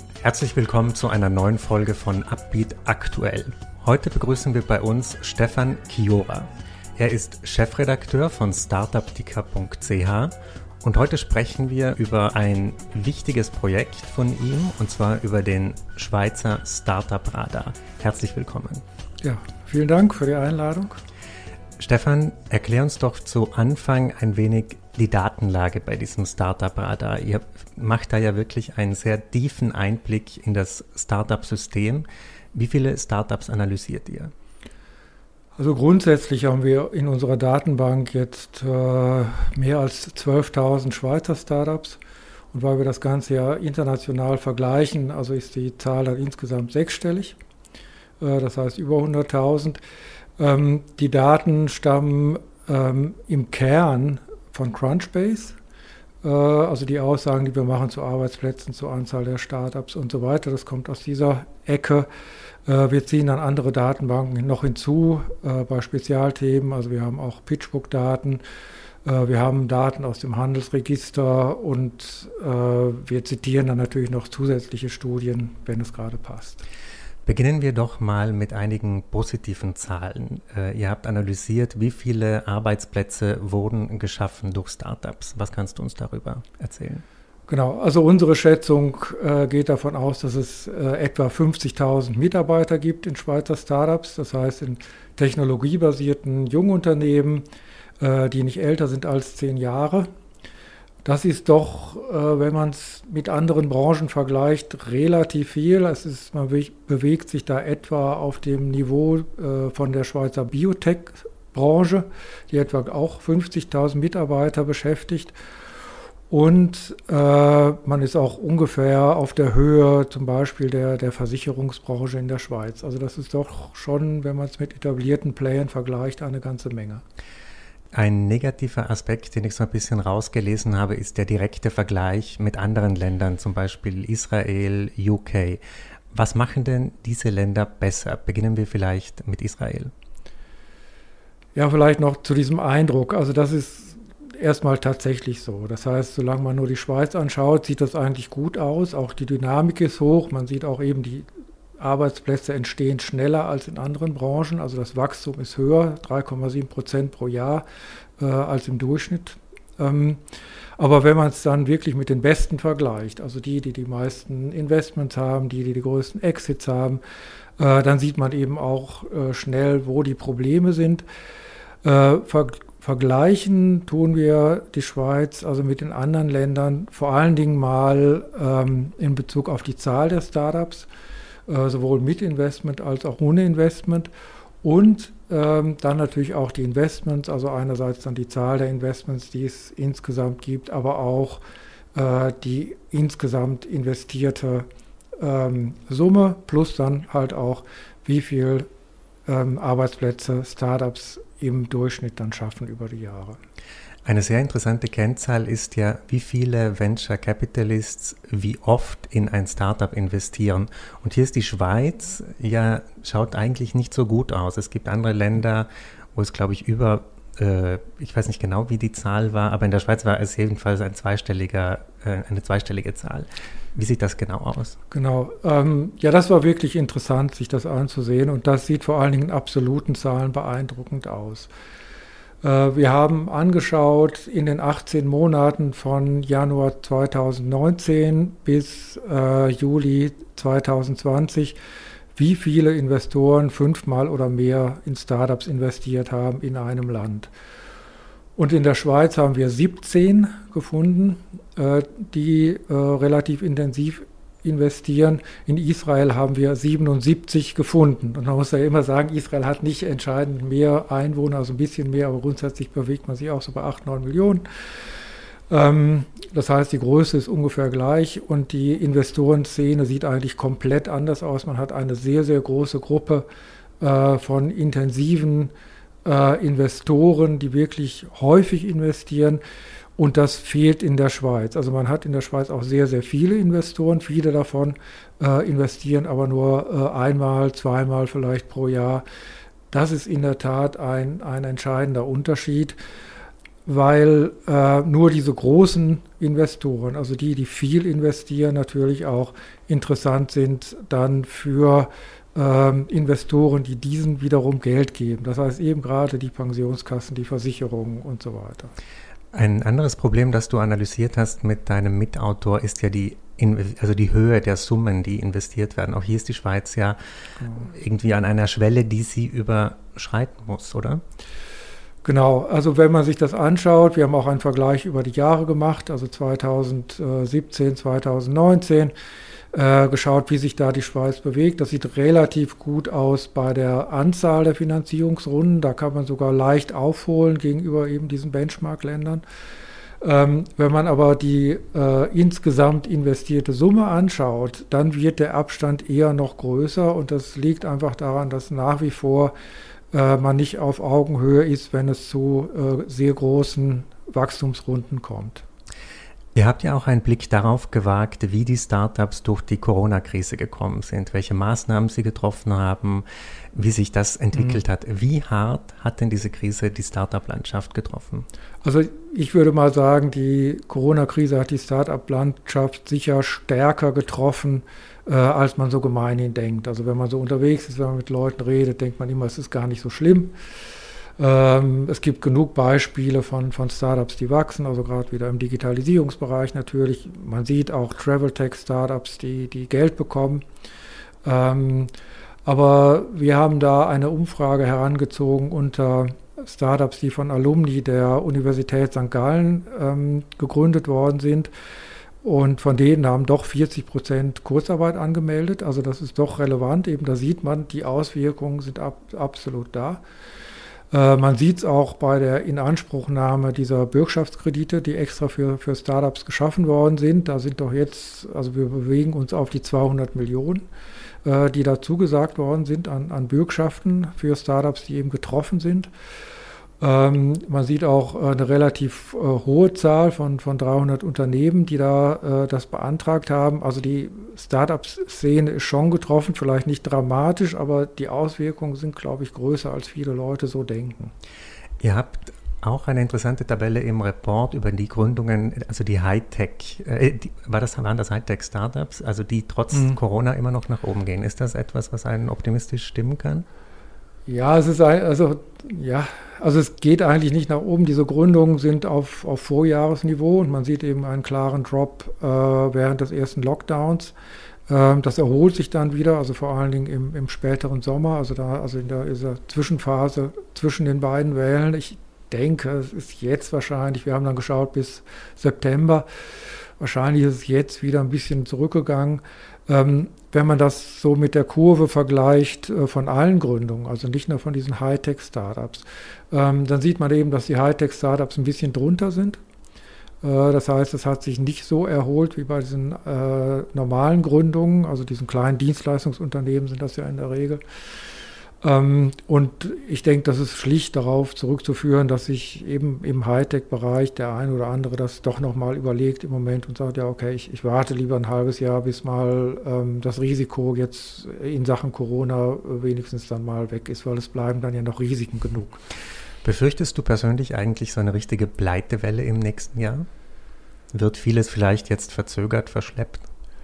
Herzlich willkommen zu einer neuen Folge von Upbeat aktuell. Heute begrüßen wir bei uns Stefan Kiora. Er ist Chefredakteur von startupdica.ch und heute sprechen wir über ein wichtiges Projekt von ihm und zwar über den Schweizer Startup Radar. Herzlich willkommen. Ja, vielen Dank für die Einladung. Stefan, erklär uns doch zu Anfang ein wenig die Datenlage bei diesem Startup-Radar. Ihr macht da ja wirklich einen sehr tiefen Einblick in das Startup-System. Wie viele Startups analysiert ihr? Also grundsätzlich haben wir in unserer Datenbank jetzt äh, mehr als 12.000 Schweizer Startups. Und weil wir das Ganze ja international vergleichen, also ist die Zahl dann insgesamt sechsstellig. Äh, das heißt über 100.000. Ähm, die Daten stammen ähm, im Kern von Crunchbase, äh, also die Aussagen, die wir machen zu Arbeitsplätzen, zur Anzahl der Startups und so weiter, das kommt aus dieser Ecke. Äh, wir ziehen dann andere Datenbanken noch hinzu äh, bei Spezialthemen, also wir haben auch PitchBook-Daten. Wir haben Daten aus dem Handelsregister und wir zitieren dann natürlich noch zusätzliche Studien, wenn es gerade passt. Beginnen wir doch mal mit einigen positiven Zahlen. Äh, ihr habt analysiert, wie viele Arbeitsplätze wurden geschaffen durch Startups. Was kannst du uns darüber erzählen? Genau, also unsere Schätzung äh, geht davon aus, dass es äh, etwa 50.000 Mitarbeiter gibt in Schweizer Startups, das heißt in technologiebasierten Jungunternehmen, die nicht älter sind als zehn Jahre. Das ist doch, äh, wenn man es mit anderen Branchen vergleicht, relativ viel. Es ist, man bewegt sich da etwa auf dem Niveau äh, von der Schweizer Biotech-Branche, die etwa auch 50.000 Mitarbeiter beschäftigt. Und äh, man ist auch ungefähr auf der Höhe zum Beispiel der, der Versicherungsbranche in der Schweiz. Also das ist doch schon, wenn man es mit etablierten Playern vergleicht, eine ganze Menge. Ein negativer Aspekt, den ich so ein bisschen rausgelesen habe, ist der direkte Vergleich mit anderen Ländern, zum Beispiel Israel, UK. Was machen denn diese Länder besser? Beginnen wir vielleicht mit Israel. Ja, vielleicht noch zu diesem Eindruck. Also das ist erstmal tatsächlich so. Das heißt, solange man nur die Schweiz anschaut, sieht das eigentlich gut aus. Auch die Dynamik ist hoch. Man sieht auch eben die Arbeitsplätze entstehen schneller als in anderen Branchen. Also das Wachstum ist höher, 3,7 Prozent pro Jahr äh, als im Durchschnitt. Ähm, aber wenn man es dann wirklich mit den Besten vergleicht, also die, die die meisten Investments haben, die, die die größten Exits haben, äh, dann sieht man eben auch äh, schnell, wo die Probleme sind. Äh, ver vergleichen tun wir die Schweiz also mit den anderen Ländern vor allen Dingen mal ähm, in Bezug auf die Zahl der Startups. Äh, sowohl mit Investment als auch ohne Investment. Und ähm, dann natürlich auch die Investments, also einerseits dann die Zahl der Investments, die es insgesamt gibt, aber auch äh, die insgesamt investierte ähm, Summe plus dann halt auch, wie viel ähm, Arbeitsplätze Startups im Durchschnitt dann schaffen über die Jahre. Eine sehr interessante Kennzahl ist ja, wie viele Venture Capitalists wie oft in ein Startup investieren. Und hier ist die Schweiz, ja, schaut eigentlich nicht so gut aus. Es gibt andere Länder, wo es, glaube ich, über, äh, ich weiß nicht genau, wie die Zahl war, aber in der Schweiz war es jedenfalls ein zweistelliger, äh, eine zweistellige Zahl. Wie sieht das genau aus? Genau. Ähm, ja, das war wirklich interessant, sich das anzusehen. Und das sieht vor allen Dingen in absoluten Zahlen beeindruckend aus. Äh, wir haben angeschaut in den 18 Monaten von Januar 2019 bis äh, Juli 2020, wie viele Investoren fünfmal oder mehr in Startups investiert haben in einem Land. Und in der Schweiz haben wir 17 gefunden, äh, die äh, relativ intensiv investieren. In Israel haben wir 77 gefunden. Und man muss ja immer sagen, Israel hat nicht entscheidend mehr Einwohner, also ein bisschen mehr, aber grundsätzlich bewegt man sich auch so bei 8, 9 Millionen. Ähm, das heißt, die Größe ist ungefähr gleich und die Investorenszene sieht eigentlich komplett anders aus. Man hat eine sehr, sehr große Gruppe äh, von intensiven äh, Investoren, die wirklich häufig investieren. Und das fehlt in der Schweiz. Also man hat in der Schweiz auch sehr, sehr viele Investoren. Viele davon äh, investieren aber nur äh, einmal, zweimal vielleicht pro Jahr. Das ist in der Tat ein, ein entscheidender Unterschied. weil äh, nur diese großen Investoren, also die, die viel investieren, natürlich auch interessant sind dann für ähm, Investoren, die diesen wiederum Geld geben. Das heißt eben gerade die Pensionskassen, die Versicherungen und so weiter. Ein anderes Problem, das du analysiert hast mit deinem Mitautor, ist ja die, also die Höhe der Summen, die investiert werden. Auch hier ist die Schweiz ja genau. irgendwie an einer Schwelle, die sie überschreiten muss, oder? Genau, also wenn man sich das anschaut, wir haben auch einen Vergleich über die Jahre gemacht, also 2017, 2019 äh, geschaut, wie sich da die Schweiz bewegt. Das sieht relativ gut aus bei der Anzahl der Finanzierungsrunden. Da kann man sogar leicht aufholen gegenüber eben diesen Benchmark-Ländern. Ähm, wenn man aber die äh, insgesamt investierte Summe anschaut, dann wird der Abstand eher noch größer und das liegt einfach daran, dass nach wie vor äh, man nicht auf Augenhöhe ist, wenn es zu äh, sehr großen Wachstumsrunden kommt. Ihr habt ja auch einen Blick darauf gewagt, wie die Startups durch die Corona-Krise gekommen sind, welche Maßnahmen sie getroffen haben, wie sich das entwickelt mhm. hat. Wie hart hat denn diese Krise die Startup-Landschaft getroffen? Also ich würde mal sagen, die Corona-Krise hat die Startup-Landschaft sicher stärker getroffen, äh, als man so gemeinhin denkt. Also wenn man so unterwegs ist, wenn man mit Leuten redet, denkt man immer, es ist gar nicht so schlimm. Ähm, es gibt genug Beispiele von, von Startups, die wachsen, also gerade wieder im Digitalisierungsbereich natürlich. Man sieht auch Travel-Tech-Startups, die, die Geld bekommen. Ähm, aber wir haben da eine Umfrage herangezogen unter Startups, die von Alumni der Universität St. Gallen ähm, gegründet worden sind. Und von denen haben doch 40 Prozent Kurzarbeit angemeldet. Also das ist doch relevant. Eben da sieht man, die Auswirkungen sind ab, absolut da. Äh, man sieht es auch bei der Inanspruchnahme dieser Bürgschaftskredite, die extra für, für Startups geschaffen worden sind. Da sind doch jetzt, also wir bewegen uns auf die 200 Millionen, äh, die da zugesagt worden sind an, an Bürgschaften für Startups, die eben getroffen sind. Ähm, man sieht auch äh, eine relativ äh, hohe Zahl von, von 300 Unternehmen, die da äh, das beantragt haben. Also die Startup-Szene ist schon getroffen, vielleicht nicht dramatisch, aber die Auswirkungen sind, glaube ich, größer, als viele Leute so denken. Ihr habt auch eine interessante Tabelle im Report über die Gründungen, also die Hightech, äh, die, war das, waren das Hightech-Startups, also die trotz mhm. Corona immer noch nach oben gehen. Ist das etwas, was einen optimistisch stimmen kann? Ja, es ist also ja, also es geht eigentlich nicht nach oben. Diese Gründungen sind auf, auf Vorjahresniveau und man sieht eben einen klaren Drop äh, während des ersten Lockdowns. Ähm, das erholt sich dann wieder, also vor allen Dingen im, im späteren Sommer, also da, also in der, dieser Zwischenphase zwischen den beiden Wellen. Ich denke, es ist jetzt wahrscheinlich, wir haben dann geschaut bis September, wahrscheinlich ist es jetzt wieder ein bisschen zurückgegangen. Ähm, wenn man das so mit der Kurve vergleicht äh, von allen Gründungen, also nicht nur von diesen Hightech-Startups, ähm, dann sieht man eben, dass die Hightech-Startups ein bisschen drunter sind. Äh, das heißt, es hat sich nicht so erholt wie bei diesen äh, normalen Gründungen, also diesen kleinen Dienstleistungsunternehmen sind das ja in der Regel. Ähm, und ich denke, das ist schlicht darauf zurückzuführen, dass sich eben im Hightech-Bereich der ein oder andere das doch nochmal überlegt im Moment und sagt, ja, okay, ich, ich, warte lieber ein halbes Jahr, bis mal ähm, das Risiko jetzt in Sachen Corona wenigstens dann mal weg ist, weil es bleiben dann ja noch Risiken genug. Befürchtest du persönlich eigentlich so eine richtige Pleitewelle im nächsten Jahr? Wird vieles vielleicht jetzt verzögert, verschleppt?